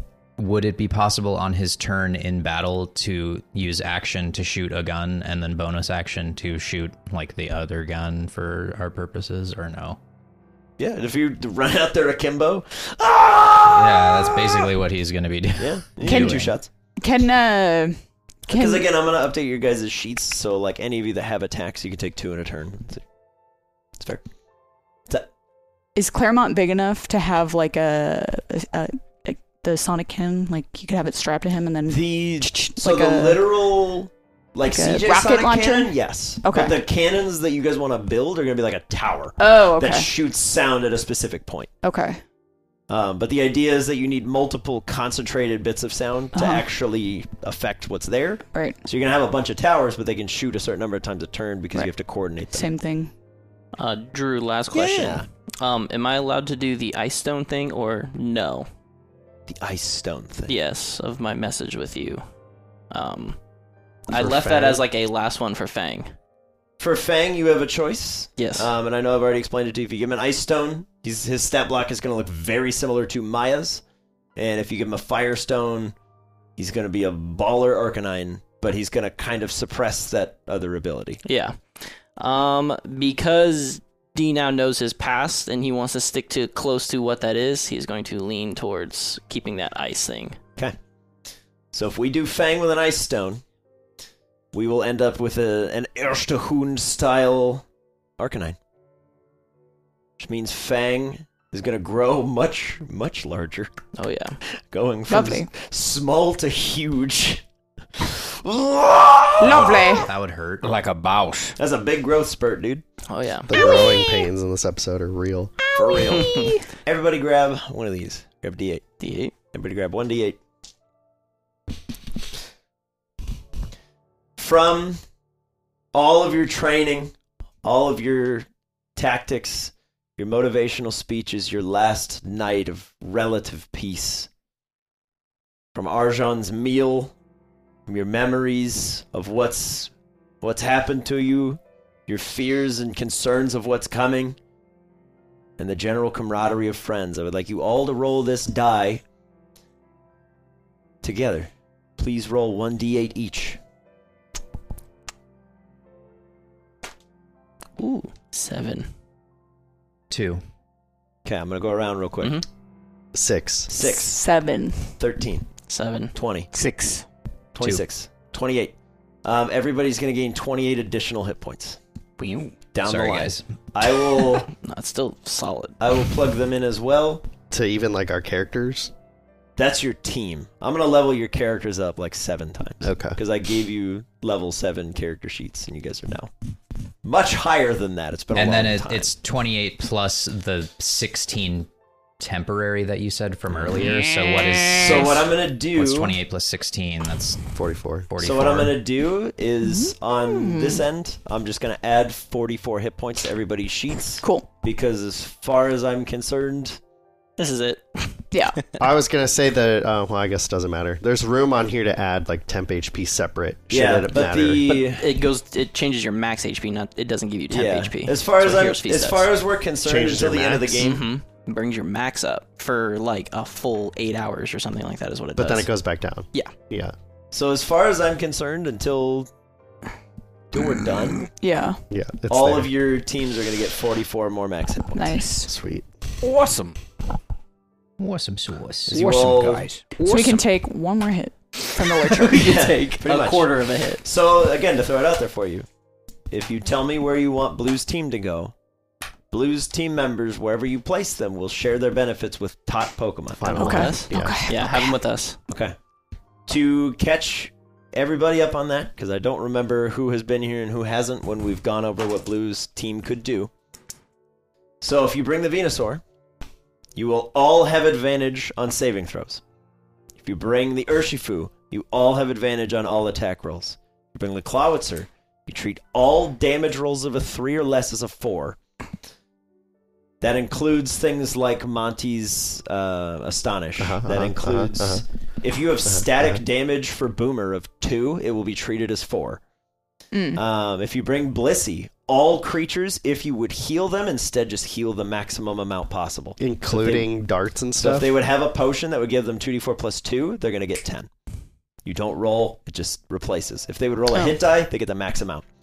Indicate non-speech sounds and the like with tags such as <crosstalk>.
Would it be possible on his turn in battle to use action to shoot a gun and then bonus action to shoot like the other gun for our purposes, or no? yeah. and If you run out there akimbo, Ah! Yeah, that's basically what he's going to be doing. yeah, you Can- get two shots. Can uh can Because again, I'm gonna update your guys' sheets, so like any of you that have attacks, you can take two in a turn. It's fair. is Claremont big enough to have like a, a, a the Sonic hymn? Like you could have it strapped to him and then The so Like the a- literal like, like a CJ rocket Sonic launcher? cannon, yes. Okay. But the cannons that you guys want to build are gonna be like a tower oh okay that shoots sound at a specific point. okay Um, but the idea is that you need multiple concentrated bits of sound to Uh-huh. actually affect what's there. right So you're gonna have a bunch of towers, but they can shoot a certain number of times a turn because Right. you have to coordinate them. same <laughs> thing. uh, Drew, last question. Yeah. Um, am I allowed to do the ice stone thing or no? The ice stone thing. Yes, of my message with you. Um, I left that as like a last one for Fang. For Fang, you have a choice. Yes. Um, and I know I've already explained it to you. If you give him an ice stone, he's, his stat block is going to look very similar to Maya's. And if you give him a fire stone, he's going to be a baller Arcanine, but he's going to kind of suppress that other ability. Yeah. Um, because D now knows his past and he wants to stick to close to what that is, he's going to lean towards keeping that ice thing. So if we do Fang with an ice stone, we will end up with a, an Erste Hoon style Arcanine. Which means Fang is going to grow much, much larger, <laughs> Oh yeah. going from Lovely. small to huge. Eh. Lovely. That would hurt. Like a boss. That's a big growth spurt, dude. Oh yeah. The growing pains in this episode are real. For real. Everybody grab one of these. Grab D8. D8. Everybody grab one D8. From all of your training, all of your tactics, your motivational speeches, your last night of relative peace, from Arjan's meal, from your memories of what's what's happened to you, your fears and concerns of what's coming, and the general camaraderie of friends. I would like you all to roll this die together. Please roll 1d8 each. Ooh. Seven. Two. Okay, I'm going to go around real quick. Mhm. Mm-hmm. Six. 6, seven 13, Seven. 20, Six. 26, 28. Um, everybody's going to gain 28 additional hit points down Sorry, the line. guys. I will No, it's still solid. I will plug them in as well. To even like our characters. That's your team. I'm going to level your characters up like 7 times Okay. because I gave you level 7 character sheets and you guys are now much higher than that. It's been a And long then it, time. it's 28 plus the 16 temporary that you said from earlier. So what is so what I'm going to do What's 28 plus 16? That's Forty-four. 44. So what I'm gonna do is on this Hmm. end, I'm just gonna add 44 hit points to everybody's sheets cool because, as far as I'm concerned, This is it. yeah I was gonna say that. Uh, well, I guess it doesn't matter. There's room on here to add like temp HP separate. Should yeah, it but matter? the It goes. It changes your max HP. Not. It doesn't give you temp yeah, HP. as far That's as what I'm, Heroes Feast as does. far as we're concerned, Changes until the their end of the max. game, Mhm. brings your max up for like a full eight hours or something like that. Is what it but does. then it goes back down. Yeah. Yeah. so as far as I'm concerned, <clears throat> until until we're done, yeah Yeah. It's all there. of your teams are gonna get 44 more max hit points. nice Sweet. Awesome. Awesome sauce. You Awesome, all- guys. so we can take one more hit from <laughs> the literature <laughs> Yeah, <laughs> pretty a much. quarter of a hit. So again, to throw it out there for you, if you tell me where you want Blue's team to go, Blue's team members, wherever you place them, will share their benefits with tot Pokemon. Final Okay. one. Yeah. Okay. Yeah, have him with us. Okay. To catch everybody up on that, because I don't remember who has been here and who hasn't when we've gone over what Blue's team could do. So if you bring the Venusaur, you will all have advantage on saving throws. If you bring the Urshifu, you all have advantage on all attack rolls. If you bring the Clawitzer, you treat all damage rolls of a three or less as a four. That includes things like Monty's uh, Astonish. Uh-huh, that uh-huh, includes uh-huh, if you have static damage for Boomer of two, it will be treated as four. Mm. Um, if you bring Blissey, all creatures, if you would heal them, instead just heal the maximum amount possible. Including darts and So stuff. if they would have a potion that would give them 2d4 plus 2, they're going to get 10. You don't roll, it just replaces. If they would roll a Oh. hit die, they get the max amount.